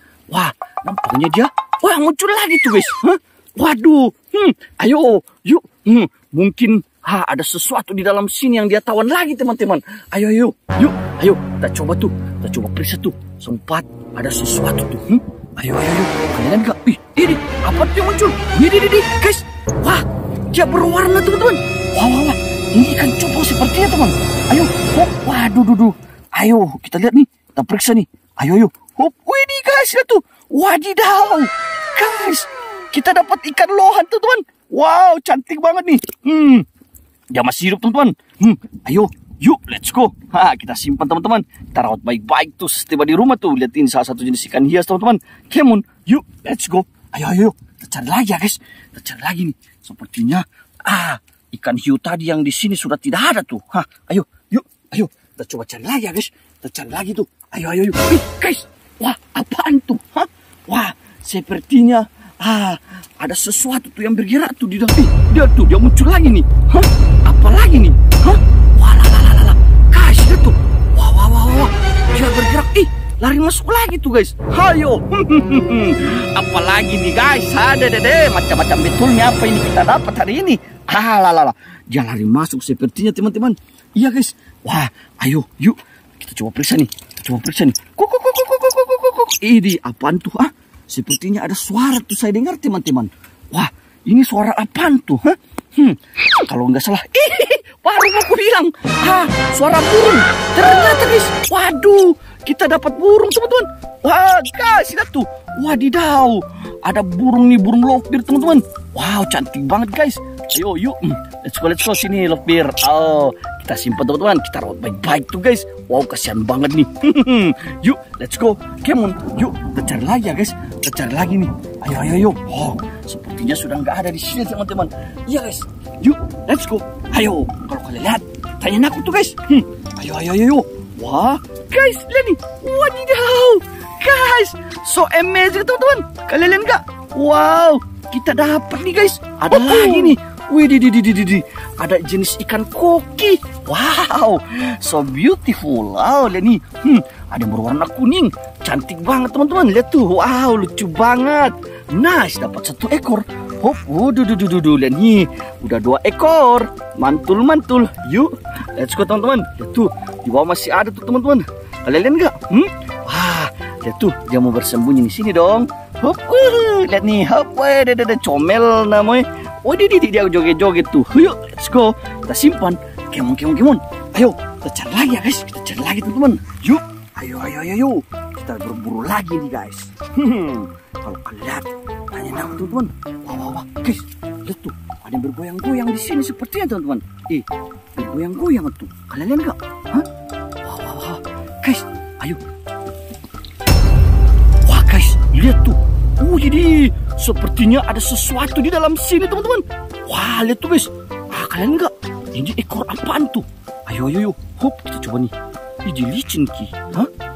Wah, nampaknya dia. Wah, muncul lagi tuh guys. Hah? Waduh, hmm, ayo, yuk, hmm, mungkin ha, ada sesuatu di dalam sini yang dia tawan lagi teman-teman. Ayo, ayo, yuk, ayo, kita coba tuh, kita coba periksa tuh. Sempat ada sesuatu tuh. Hmm? Ayo, ayo, ayo, kalian enggak? Ih, ini apa tuh yang muncul? Ini, ini, ini, guys, wah, dia berwarna teman-teman. Wah, wah, wah, ini ikan cupang sepertinya teman. Ayo, oh, waduh, duh, duh. Ayo, kita lihat nih. Kita periksa nih. Ayo, ayo. Hop, wih nih guys, lihat tuh. Wadidaw. Guys, kita dapat ikan lohan tuh teman. Wow, cantik banget nih. Hmm, dia masih hidup teman-teman. Hmm, ayo, yuk, let's go. Ha, kita simpan teman-teman. Kita rawat baik-baik tuh. Setiba di rumah tuh, lihat ini salah satu jenis ikan hias teman-teman. Kemon, yuk, let's go. Ayo, ayo. Kita cari lagi ya guys. Kita cari lagi nih. Sepertinya, ah, ikan hiu tadi yang di sini sudah tidak ada tuh. Hah, ayo, yuk, ayo. Kita coba cari lagi ya guys. Kita cari lagi tuh. Ayo, ayo, ayo. Eh, guys, wah, apaan tuh? Hah? Wah, sepertinya ah ada sesuatu tuh yang bergerak tuh di dalam. Eh, dia tuh dia muncul lagi nih. Hah? Apa lagi nih? Hah? Guys, dia tuh. Wah, wah, wah, wah. Dia bergerak. Ih, lari masuk lagi tuh guys. Hayo. Apalagi nih guys. Ada deh macam-macam betulnya apa ini kita dapat hari ini. Ah, lah, lah. Dia lari masuk sepertinya teman-teman. Iya guys. Wah, ayo, yuk. Kita coba periksa nih. Kita coba periksa nih. Kuk, kuk, kuk, kuk, kuk, kuk, kuk. Ini apaan tuh? Ah, sepertinya ada suara tuh saya dengar teman-teman. Wah, ini suara apaan tuh? Hah? Hmm, kalau nggak salah, ih, baru aku bilang, ah, suara burung. Ternyata guys, waduh, kita dapat burung teman-teman. Wah, guys, lihat tuh, wadidaw, ada burung nih, burung lovebird teman-teman. Wow, cantik banget guys. Ayo, yuk, hmm, let's go, let's go sini lovebird. Oh, kita simpan teman-teman, kita rawat baik-baik tuh guys. Wow, kasihan banget nih. yuk, let's go, come yuk, kita cari lagi ya guys. Kita cari lagi nih. Ayo, ayo, ayo. Oh, sepertinya sudah nggak ada di sini teman-teman. Iya guys, yuk, let's go. Ayo, kalau kalian lihat, tanya aku tuh guys. Hmm, ayo, ayo, ayo, ayo. Wah, guys, lihat nih. Wadidaw, guys, so amazing teman-teman. Kalian lihat nggak? Wow, kita dapat nih guys. Ada lagi nih. Wih, di, di, di, di, di. Ada jenis ikan koki. Wow, so beautiful. Wow, lihat nih. Hmm, ada yang berwarna kuning. Cantik banget teman-teman. Lihat tuh. Wow, lucu banget. Nice, dapat satu ekor. Hop, waduh, duh, duh, duh, duh. Lihat nih. Udah dua ekor. Mantul, mantul. Yuk, let's go teman-teman. Lihat tuh. Di bawah masih ada tuh teman-teman. Kalian lihat nggak? Hmm? Wah, lihat tuh. Dia mau bersembunyi di sini dong. Hop, wuh, lihat nih. Hop, ada, comel namanya. Oh, dia, dia joget-joget tuh. Yuk, let's go. Kita simpan. Kemon, kemon, kemon. Ayo, kita cari lagi ya guys. Kita cari lagi teman-teman. Yuk, ayo, ayo, ayo, ayo. Kita berburu lagi nih guys. Hmm, kalau kalian tanya aku teman-teman. Wah, wah, wah, guys, lihat tuh. Ada yang bergoyang-goyang di sini sepertinya teman-teman. Eh, bergoyang-goyang tuh. Kalian lihat nggak? Hah? Wah, wah, wah. Guys, ayo. Wah, guys, lihat tuh. Oh, jadi sepertinya ada sesuatu di dalam sini teman-teman. Wah, lihat tuh guys. Ah, kalian nggak? Ini ekor apaan tuh? Ayo, ayo, ayo. Hop, kita coba nih. Ini licin ki. Hah?